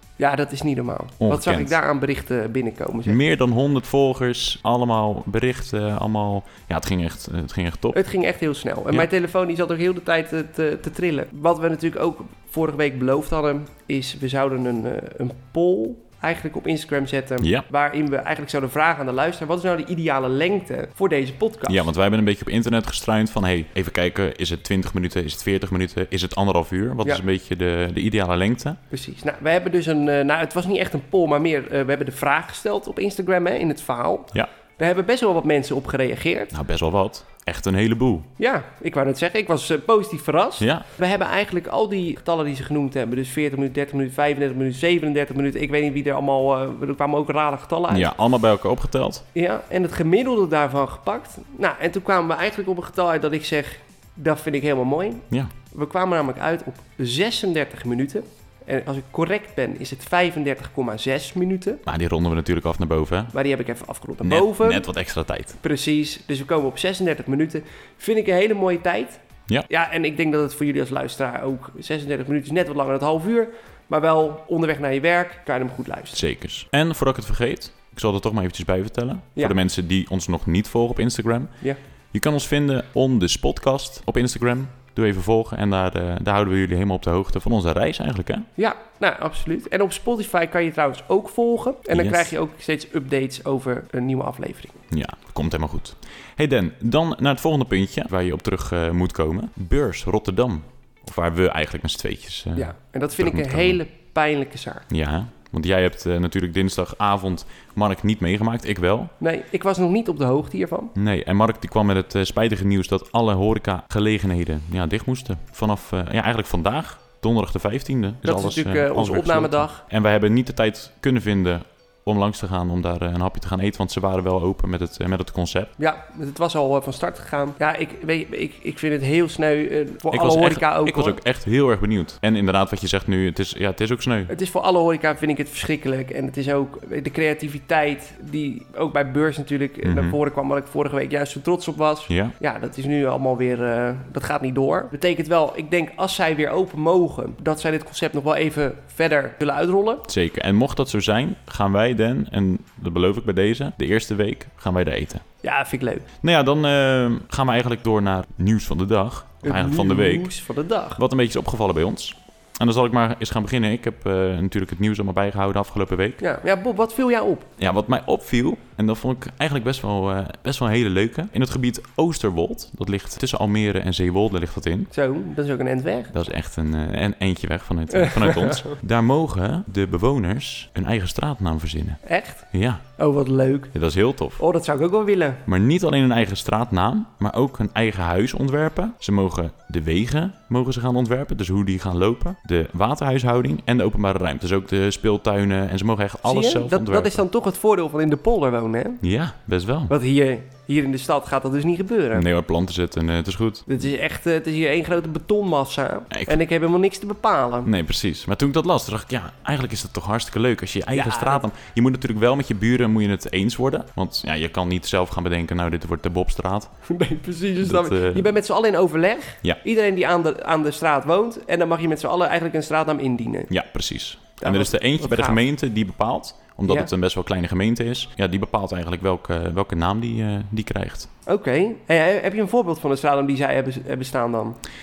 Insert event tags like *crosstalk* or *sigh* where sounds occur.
Ja, dat is niet normaal. Wat zag Ongekend. ik daar aan berichten binnenkomen? zeg. Meer dan 100 volgers, allemaal berichten, allemaal... Ja, het ging echt, het ging echt top. Het ging echt heel snel. En Ja. mijn telefoon die zat ook heel de tijd te, te, te trillen. Wat we natuurlijk ook vorige week beloofd hadden, is we zouden een, eh, een poll eigenlijk op Instagram zetten. Ja. Waarin we eigenlijk zouden vragen aan de luisteraar: wat is nou de ideale lengte voor deze podcast? Ja, want wij hebben een beetje op internet gestruind van... hey, even kijken, is het 20 minuten, is het 40 minuten, is het anderhalf uur? Wat Ja. is een beetje de, de ideale lengte? Precies. Nou, we hebben dus een. eh, nou, het was niet echt een poll, maar meer. eh, we hebben de vraag gesteld op Instagram hè, in het verhaal. Ja. Daar hebben best wel wat mensen op gereageerd. Nou, best wel wat. Echt een heleboel. Ja, ik wou net zeggen, ik was eh, positief verrast. Ja, We hebben eigenlijk al die getallen die ze genoemd hebben. Dus 40 minuten, 30 minuten, 35 minuten, 37 minuten. Ik weet niet wie er allemaal. eh, er kwamen ook rare getallen uit. ja allemaal bij elkaar opgeteld. Ja, En het gemiddelde daarvan gepakt. Nou, en toen kwamen we eigenlijk op een getal uit dat ik zeg. Dat vind ik helemaal mooi. Ja, We kwamen namelijk uit op 36 minuten. En als ik correct ben, is het 35,6 minuten. maar Nou, die ronden we natuurlijk af naar boven, hè? Maar die heb ik even afgerond naar Net- boven. net wat extra tijd. Precies. Dus we komen op 36 minuten. Vind ik een hele mooie tijd. Ja. Ja, en ik denk dat het voor jullie als luisteraar ook 36 minuten is net wat langer dan het half uur. Maar wel onderweg naar je werk kan je hem goed luisteren. Zekers. En voordat ik het vergeet, ik zal er toch maar eventjes bij vertellen. Ja. Voor de mensen die ons nog niet volgen op Instagram. Ja. Je kan ons vinden on the podcast op Instagram. Doe even volgen en daar, eh, daar houden we jullie helemaal op de hoogte van onze reis eigenlijk. Hè? Ja, nou absoluut. En op Spotify kan je trouwens ook volgen. En dan Yes. krijg je ook steeds updates over een nieuwe aflevering. Ja, komt helemaal goed. Hey Dan, dan naar het volgende puntje waar je op terug eh, moet komen. Beurs Rotterdam. Of waar we eigenlijk met z'n tweetjes... eh, Ja. En dat terug vind ik een moet komen. hele pijnlijke zaak. ja, hè? want jij hebt eh, natuurlijk dinsdagavond Mark niet meegemaakt, ik wel. Nee, ik was nog niet op de hoogte hiervan. Nee, en Mark die kwam met het eh, spijtige nieuws dat alle horecagelegenheden ja, dicht moesten. Vanaf, eh, ja, eigenlijk vandaag, donderdag de 15e. dat is natuurlijk eh, eh, alles onze weer gesloten. opnamedag. En wij hebben niet de tijd kunnen vinden om langs te gaan om daar eh, een hapje te gaan eten. Want ze waren wel open met het, eh, met het concept. Ja, het was al eh, van start gegaan. Ja, ik, weet, je, ik, ik vind het heel sneu eh, voor ik alle was, horeca echt, ook. ik was hoor. ook echt heel erg benieuwd. En inderdaad, wat je zegt nu, het is, ja, het is ook sneu. Het is voor alle horeca vind ik het verschrikkelijk. En het is ook de creativiteit die ook bij beurs natuurlijk eh, naar Mhm. voren kwam, waar ik vorige week juist zo trots op was. Ja. Ja, dat is nu allemaal weer. eh, dat gaat niet door. Betekent wel, ik denk als zij weer open mogen, dat zij dit concept nog wel even verder willen uitrollen. Zeker. En mocht dat zo zijn, gaan wij Dan, en dat beloof ik bij deze, de eerste week gaan wij daar eten. Ja, vind ik leuk. Nou ja, dan eh, gaan we eigenlijk door naar nieuws van de dag. Of eigenlijk van de week. Nieuws van de dag. Wat een beetje is opgevallen bij ons. En dan zal ik maar eens gaan beginnen. Ik heb eh, natuurlijk het nieuws allemaal bijgehouden afgelopen week. Ja, ja, Bob, wat viel jou op? Ja, wat mij opviel, en dat vond ik eigenlijk best wel, eh, best wel een hele leuke. In het gebied Oosterwold, dat ligt tussen Almere en Zeewolde, ligt dat in. Zo, dat is ook een end weg. Dat is echt een, eh, een eentje weg vanuit, eh, vanuit ons. Daar mogen de bewoners een eigen straatnaam verzinnen. Echt? Ja, Oh, wat leuk. dat is heel tof. Oh, dat zou ik ook wel willen. Maar niet alleen een eigen straatnaam, maar ook een eigen huis ontwerpen. Ze mogen de wegen mogen ze gaan ontwerpen, dus hoe die gaan lopen. De waterhuishouding en de openbare ruimte. Dus ook de speeltuinen en ze mogen echt alles Zie je? zelf dat, dat ontwerpen. is dan toch het voordeel van in de polder wonen, hè? Ja, best wel. Want hier, hier in de stad gaat dat dus niet gebeuren. Nee hoor, planten zetten, eh, het is goed. Het is echt, eh, het is hier één grote betonmassa. Ja, ik- En ik heb helemaal niks te bepalen. Nee, precies. Maar toen ik dat las, toen dacht ik, ja, eigenlijk is dat toch hartstikke leuk. Als je je eigen Ja, straatnaam... Je moet natuurlijk wel met je buren moet je het eens worden. Want ja, je kan niet zelf gaan bedenken, nou, dit wordt de Bobstraat. *laughs* Nee, precies. dus Dat, dan- eh, Je bent met z'n allen in overleg. Ja. Iedereen die aan de, aan de straat woont. En dan mag je met z'n allen eigenlijk een straatnaam indienen. Ja, precies. en Ja, er wat- is er eentje wat bij de gaaf. gemeente die bepaalt, omdat Ja. het een best wel kleine gemeente is, ja, die bepaalt eigenlijk welke, welke naam die, eh, die krijgt. Oké. Hey, heb je een voorbeeld van een straatnaam die zij hebben, hebben staan dan?